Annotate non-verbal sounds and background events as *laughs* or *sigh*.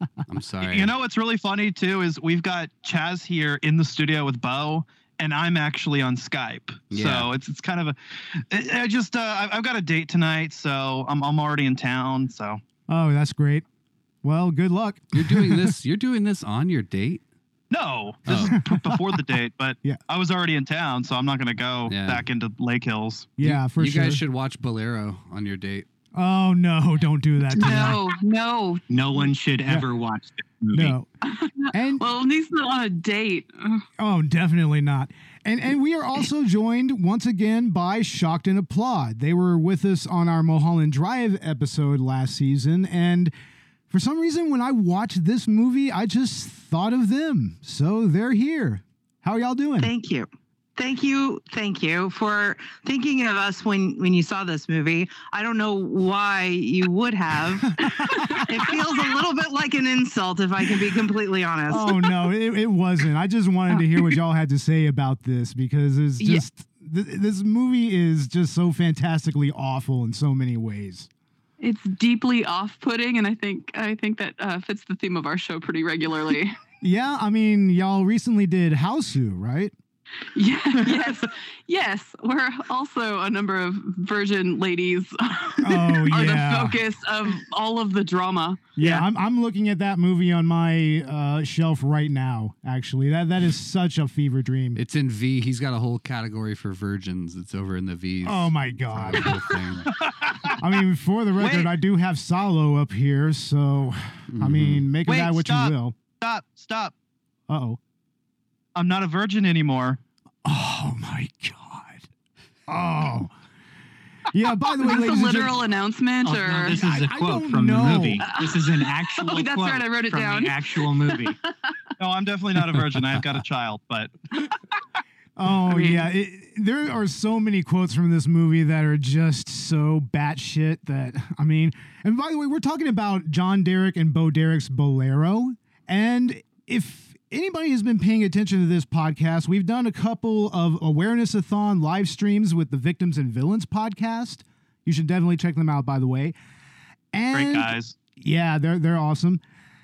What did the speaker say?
I'm sorry. You know what's really funny too is we've got Chaz here in the studio with Bo, and I'm actually on Skype. Yeah. So it's it's kind of a. I I just uh, I- I've got a date tonight, so I'm I'm already in town. So Oh, that's great. Well, good luck. You're doing this. *laughs* You're doing this on your date. No, this Oh. is before the date, but *laughs* Yeah. I was already in town, so I'm not gonna go Yeah. back into Lake Hills. Yeah, you, for you sure. guys should watch Bolero on your date. Oh no, don't do that. to me. No, no. No one should Yeah. ever watch this movie. No. *laughs* And Well, at least not on a date. Oh, definitely not. And and we are also *laughs* joined once again by Shocked and Applaud. They were with us on our Mulholland Drive episode last season, and for some reason, when I watched this movie, I just thought of them. So they're here. How are y'all doing? Thank you. Thank you. Thank you for thinking of us when when you saw this movie. I don't know why you would have. *laughs* it feels a little bit like an insult if I can be completely honest. oh no, it, it wasn't. I just wanted to hear what y'all had to say about this because it's Yeah. just th- this movie is just so fantastically awful in so many ways. It's deeply off-putting, and I think I think that uh, fits the theme of our show pretty regularly. *laughs* Yeah, I mean, y'all recently did Hausu, right? yeah, *laughs* yes, yes. We're also a number of virgin ladies *laughs* Oh are yeah. the focus of all of the drama. Yeah, Yeah. I'm, I'm looking at that movie on my uh, shelf right now. Actually, that that is such a fever dream. It's in V. He's got a whole category for virgins. It's over in the V's. oh my god! The whole thing. I mean, for the record, Wait. I do have Solo up here, so I Mhm. mean, make of Wait, that what stop. you will. Stop, stop. Uh oh. I'm not a virgin anymore. Oh my god. Oh. Yeah. By the way, Is this ladies a literal gentlemen, announcement, Oh, or no, this is I- a I quote don't from know. the movie. This is an *laughs* actual Oh, that's quote right, I wrote it from down. the actual movie. *laughs* No, I'm definitely not a virgin. I've got a child, but *laughs* Oh I mean- yeah, it, there are so many quotes from this movie that are just so batshit that I mean. And by the way, we're talking about John Derek and Bo Derek's Bolero. And if anybody has been paying attention to this podcast, we've done a couple of awareness-a-thon live streams with the Victims and Villains podcast. You should definitely check them out, by the way. And Great guys. yeah, they're they're awesome.